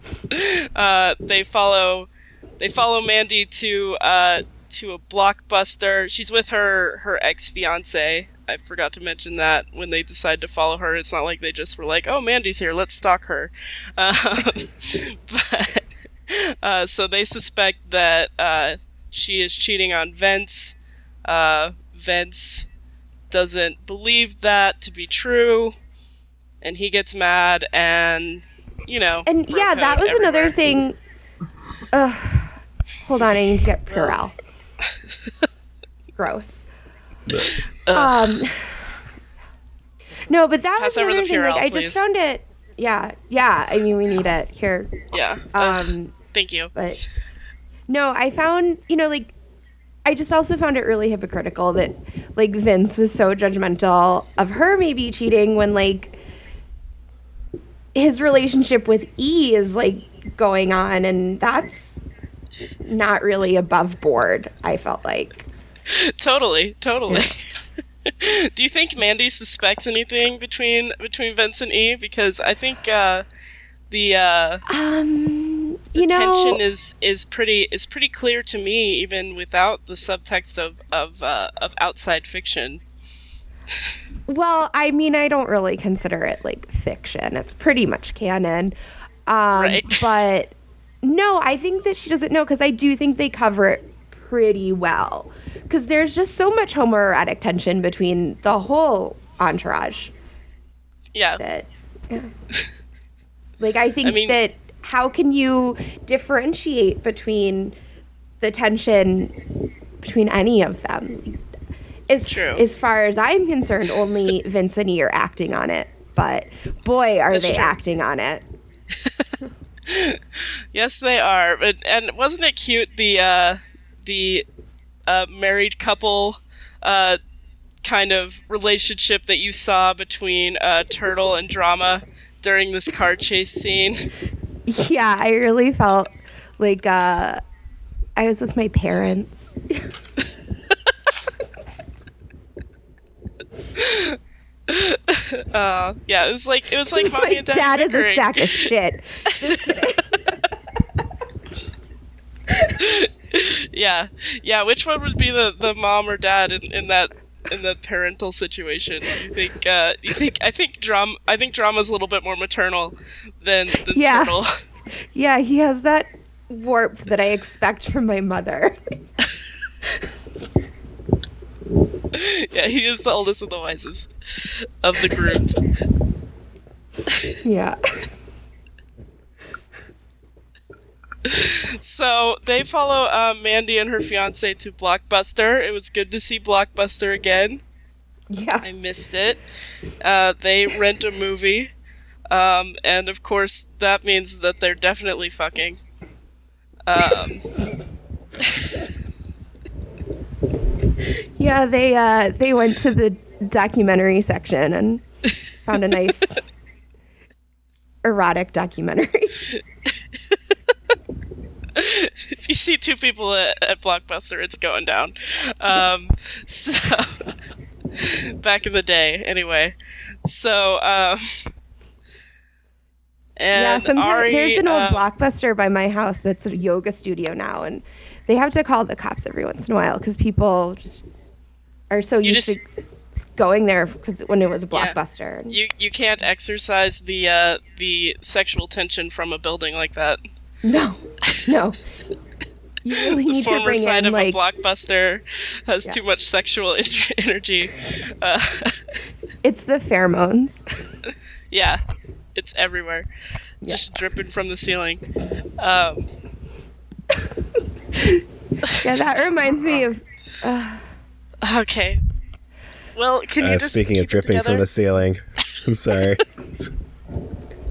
uh, they follow they follow mandy to uh, to a blockbuster she's with her her ex-fiance i forgot to mention that when they decide to follow her it's not like they just were like oh mandy's here let's stalk her um, but Uh, so they suspect that uh, she is cheating on Vince. Uh, Vince doesn't believe that to be true, and he gets mad and you know. And bro yeah, that code was another everywhere. thing. Ugh. Hold on, I need to get Purell. Gross. Um, no, but that Pass was over another the thing. Like, Purell, I please. just found it. Yeah, yeah. I mean, we need it here. Yeah. Ugh, Um, thank you. but no, I found you know like I just also found it really hypocritical that like Vince was so judgmental of her maybe cheating when like his relationship with E is like going on and that's not really above board. I felt like totally, totally. Do you think Mandy suspects anything between between Vince and E? Because I think uh, the uh, um you know tension is is pretty is pretty clear to me, even without the subtext of of uh, of outside fiction. well I mean I don't really consider it like fiction. It's pretty much canon. Um, Right. But no, I think that she doesn't know because I do think they cover it pretty well. Because there's just so much homoerotic tension between the whole entourage Yeah, that. yeah. like, I think I mean- that how can you differentiate between the tension between any of them? As, True. as far as I'm concerned, only Vince and E are acting on it. But boy, are That's they true. acting on it. yes, they are. But and wasn't it cute the uh, the uh, married couple uh, kind of relationship that you saw between uh, Turtle and Drama during this car chase scene? Yeah, I really felt like uh, I was with my parents. Yeah, it was like it was like mommy my and dad, dad is a bickering. sack of shit. Yeah, yeah. Which one would be the, the mom or dad in, in that in that parental situation? You think? Uh, you think? I think drum. I think drama's a little bit more maternal than than Yeah. turtle. Yeah, he has that warmth that I expect from my mother. yeah, he is the oldest and the wisest of the group. Yeah. So they follow uh, Mandy and her fiance to Blockbuster. It was good to see Blockbuster again. I Yeah. missed it. Uh, they rent a movie, um, and of course that means that they're definitely fucking. Yeah, they uh they went to the documentary section and found a nice erotic documentary. If you see two people at, at Blockbuster, it's going down. Um, so back in the day, anyway. So um, yeah, and sometimes Ari, there's an old uh, blockbuster by my house that's a yoga studio now, and they have to call the cops every once in a while because people just are so used just- to going there because when it was a blockbuster. You you can't exercise the uh, the sexual tension from a building like that. No, no. You really the need to former bring side in of like a blockbuster has Yeah. too much sexual en- energy. Uh, it's the pheromones. yeah, it's everywhere, just dripping from the ceiling. Um, Yeah, that reminds me of okay. Well, can you Uh, just speaking of keep it dripping from together? the ceiling, I'm sorry.